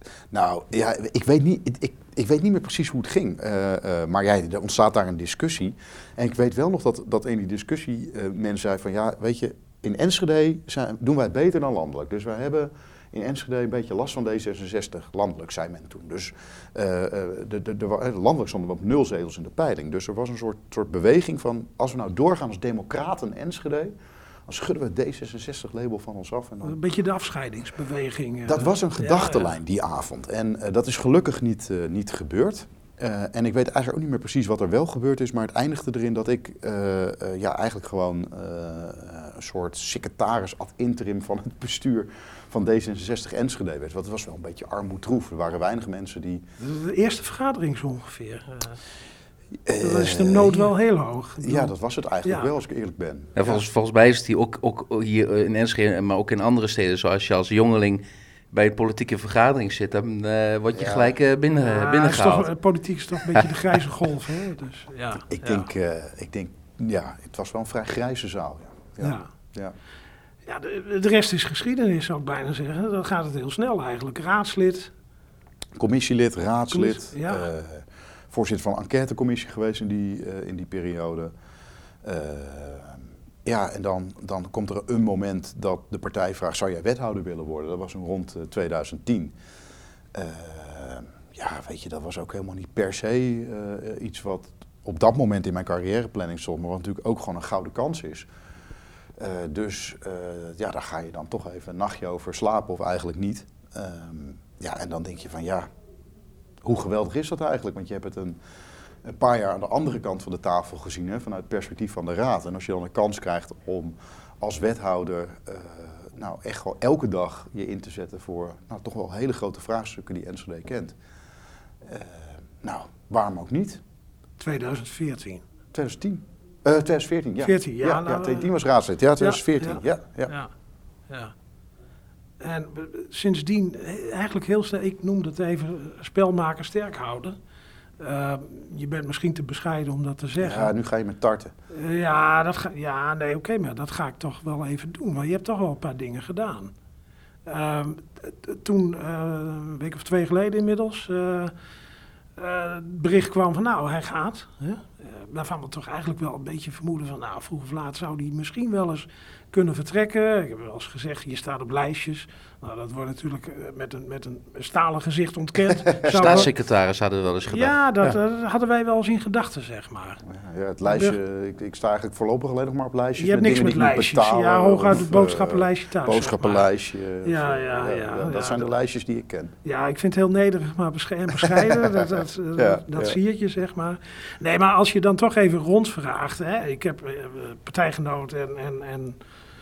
Nou, ja, ik weet niet, ik, ik weet niet meer precies hoe het ging. Eh, eh, maar ja, er ontstaat daar een discussie. En ik weet wel nog dat, dat in die discussie eh men zei van... Ja, weet je, in Enschede zijn, doen wij het beter dan landelijk. Dus wij hebben in Enschede een beetje last van D66. Landelijk, zei men toen. Dus de, de, de, landelijk stonden we op nul zetels in de peiling. Dus er was een soort, soort beweging van... Als we nou doorgaan als democraten Enschede... dan schudden we het D66-label van ons af. En dan Een beetje de afscheidingsbeweging. eh. dat was een gedachtenlijn die avond. En eh, dat is gelukkig niet, eh, niet gebeurd. En ik weet eigenlijk ook niet meer precies wat er wel gebeurd is. Maar het eindigde erin dat ik ja, eigenlijk gewoon een soort secretaris ad interim van het bestuur van D66 Enschede werd. Want het was wel een beetje armoedroef. Er waren weinig mensen die... De eerste vergadering zo ongeveer. Eh. eh, dan is de nood wel heel hoog. Ja, dat was het eigenlijk Ja. wel, als ik eerlijk ben. En volgens, volgens mij is het hier ook, ook hier in Enschede, maar ook in andere steden, zoals je als jongeling bij een politieke vergadering zit, dan eh, word je Ja. gelijk eh, binnen, ja, het is toch, eh, politiek is toch een beetje de grijze golf. Hè? Dus, ja, Ik, ja. denk, eh, ik denk, ja, het was wel een vrij grijze zaal. Ja. Ja. Ja. Ja. Ja, de, de rest is geschiedenis, zou ik bijna zeggen. Dan gaat het heel snel eigenlijk. Raadslid. Commissielid, raadslid, Commissie- ja. Voorzitter van een enquêtecommissie geweest in die, eh, in die periode. Eh, ja, en dan, dan komt er een moment dat de partij vraagt, zou jij wethouder willen worden? Dat was rond eh, 2010. Eh, ja, weet je, dat was ook helemaal niet per se iets wat op dat moment in mijn carrièreplanning stond, maar wat natuurlijk ook gewoon een gouden kans is. Dus ja, daar ga je dan toch even een nachtje over slapen of eigenlijk niet. Ehm, ja, en dan denk je van ja, hoe geweldig is dat eigenlijk? Want je hebt het een, een paar jaar aan de andere kant van de tafel gezien, hè, vanuit het perspectief van de raad. En als je dan een kans krijgt om als wethouder eh, nou echt gewoon elke dag je in te zetten voor nou, toch wel hele grote vraagstukken die Enschede kent. Eh, nou, waarom ook niet? 2014. 2010. Eh 2014, ja. 14, ja, ja, nou, 2010 was raadslid. Ja, 2014. ja. Ja, ja. En sindsdien, eigenlijk heel snel, ik noemde het even eh, spelmaker sterk houden. Eh, je bent misschien te bescheiden om dat te zeggen. Ja, nu ga je met tarten. Eh, ja, dat ga, ja, nee, oké, maar dat ga ik toch wel even doen. Maar je hebt toch wel een paar dingen gedaan. Ehm, toen, eh, een week of twee geleden inmiddels, het bericht kwam van nou, hij gaat. Hè? Eh, waarvan we toch eigenlijk wel een beetje vermoeden van nou, vroeg of laat zou hij misschien wel eens kunnen vertrekken. Ik heb wel eens gezegd, je staat op lijstjes. Nou, dat wordt natuurlijk eh, met een, met een stalen gezicht ontkend. Staatssecretaris hadden we wel eens gedaan. ja, dat, eh, hadden wij wel eens in gedachten, zeg maar. Ja, het lijstje, ik, ik sta eigenlijk voorlopig alleen nog maar op lijstjes. Je hebt niks met dingen die ik moet lijstjes. betalen Ja, hooguit het eh, boodschappenlijstje thuis. zeg maar. boodschappenlijstje. Ja, eh, ja, ja, Dat ja, zijn de dat- lijstjes die ik ken. Ja, ik vind het heel nederig, maar besche- en bescheiden. dat dat, Ja, dat ja. zie je, zeg maar. Nee, maar als je dan toch even rondvraagt. Hè, ik heb eh, partijgenoot en, en, en